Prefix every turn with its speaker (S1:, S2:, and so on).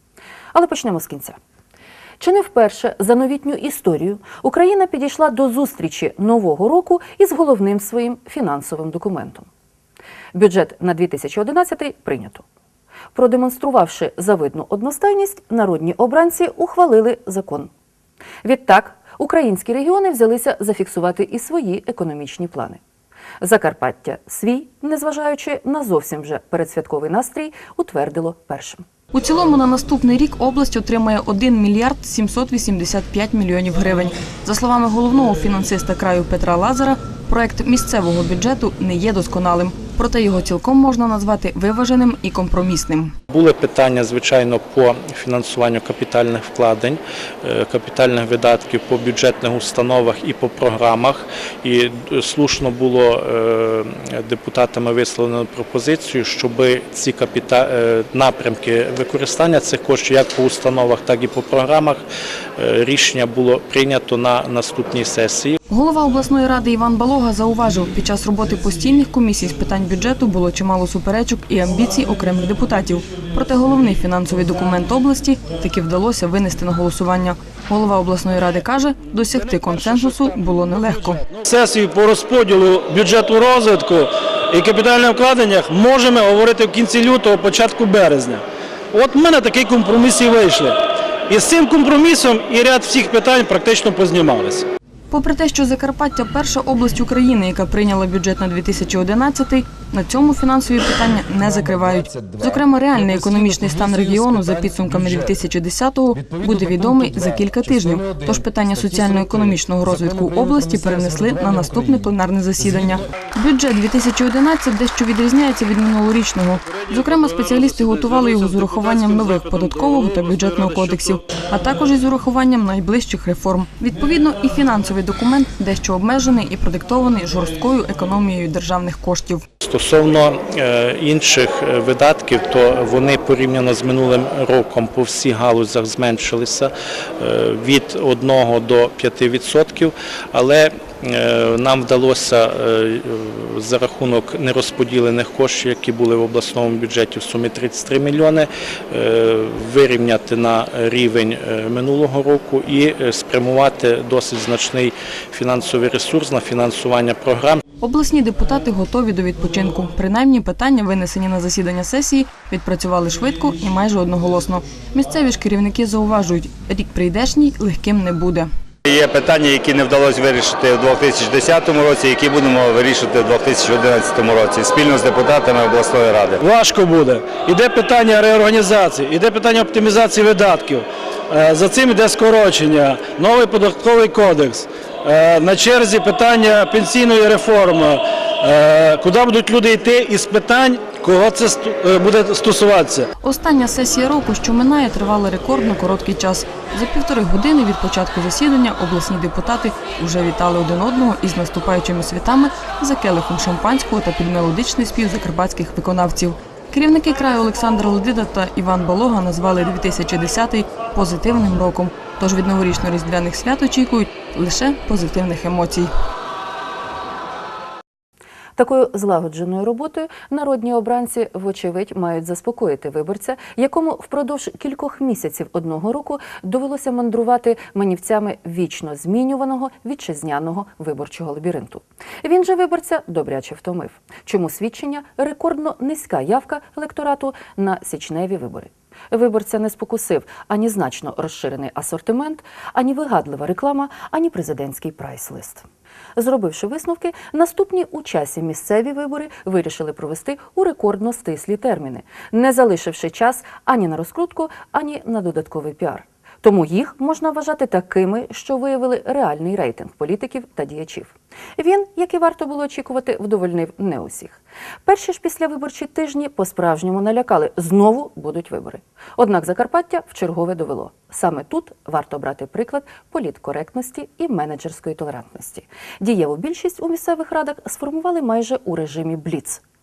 S1: Але почнемо з кінця. Чи не вперше за новітню історію Україна підійшла до зустрічі нового року із головним своїм фінансовим документом? Бюджет на 2011 прийнято. Продемонструвавши завидну одностайність, народні обранці ухвалили закон. Відтак, українські регіони взялися зафіксувати і свої економічні плани. Закарпаття свій, незважаючи на зовсім вже передсвятковий настрій, утвердило першим.
S2: У цілому на наступний рік область отримає 1 мільярд 785 мільйонів гривень. За словами головного фінансиста краю Петра Лазара, проект місцевого бюджету не є досконалим, проте його цілком можна назвати виваженим і компромісним.
S3: Були питання, звичайно, по фінансуванню капітальних вкладень, е, капітальних видатків по бюджетних установах і по програмах. І слушно було е, депутатами висловлено пропозицію, щоб ці капіта... е, напрямки використання цих коштів як по установах, так і по програмах рішення було прийнято на наступній сесії.
S2: Голова обласної ради Іван Балога зауважив, під час роботи постійних комісій з питань бюджету було чимало суперечок і амбіцій окремих депутатів. Проте головний фінансовий документ області таки вдалося винести на голосування. Голова обласної ради каже, досягти консенсусу було нелегко.
S4: сесію по розподілу бюджету розвитку і капітальних вкладеннях можемо говорити в кінці лютого, початку березня. От в мене такий компроміс і вийшли. І з цим компромісом і ряд всіх питань практично познімалися.
S2: Попри те, що Закарпаття перша область України, яка прийняла бюджет на 2011, на цьому фінансові питання не закривають. Зокрема, реальний економічний стан регіону за підсумками 2010-го буде відомий за кілька тижнів. Тож питання соціально-економічного розвитку області перенесли на наступне пленарне засідання. Бюджет 2011 дещо відрізняється від минулорічного. Зокрема, спеціалісти готували його з урахуванням нових податкового та бюджетного кодексів, а також із урахуванням найближчих реформ. Відповідно, і фінансовий документ дещо обмежений і продиктований жорсткою економією державних коштів.
S3: Стосовно е, інших е, видатків, то вони порівняно з минулим роком по всіх галузях зменшилися е, від 1 до 5%, але е, нам вдалося е, за рахунок нерозподілених коштів, які були в обласному бюджеті в сумі 33 мільйони, е, вирівняти на рівень е, минулого року і е, спрямувати досить значний фінансовий ресурс на фінансування програм.
S2: Обласні депутати готові до відпочинку. Принаймні, питання, винесені на засідання сесії, відпрацювали швидко і майже одноголосно. Місцеві ж керівники зауважують, рік прийдешній легким не буде.
S5: Є питання, які не вдалося вирішити у 2010 році, які будемо вирішувати у 2011 році спільно з депутатами обласної ради.
S4: Важко буде. Іде питання реорганізації, іде питання оптимізації видатків. Е, За цим іде скорочення, новий податковий кодекс. Е, На черзі питання пенсійної реформи. Е, Куди будуть люди йти із питань, кого це е, буде стосуватися.
S2: Остання сесія року, що минає, тривала рекордно короткий час. За півтори години від початку засідання обласні депутати вже вітали один одного із наступаючими святами за келихом шампанського та під мелодичний спів закарпатських виконавців. Керівники краю Олександр Ледида та Іван Болога назвали 2010 позитивним роком. Тож від новорічно-різдвяних свят очікують лише позитивних емоцій.
S1: Такою злагодженою роботою народні обранці, вочевидь, мають заспокоїти виборця, якому впродовж кількох місяців одного року довелося мандрувати манівцями вічно змінюваного вітчизняного виборчого лабіринту. Він же виборця добряче втомив. Чому свідчення рекордно низька явка електорату на січневі вибори. Виборця не спокусив ані значно розширений асортимент, ані вигадлива реклама, ані президентський прайс-лист. Зробивши висновки, наступні у часі місцеві вибори вирішили провести у рекордно стислі терміни, не залишивши час ані на розкрутку, ані на додатковий піар. Тому їх можна вважати такими, що виявили реальний рейтинг політиків та діячів. Він, як і варто було очікувати, вдовольнив не усіх. Перші ж післявиборчі тижні по-справжньому налякали знову будуть вибори. Однак Закарпаття вчергове довело. Саме тут варто брати приклад політкоректності і менеджерської толерантності. Дієву більшість у місцевих радах сформували майже у режимі бліц.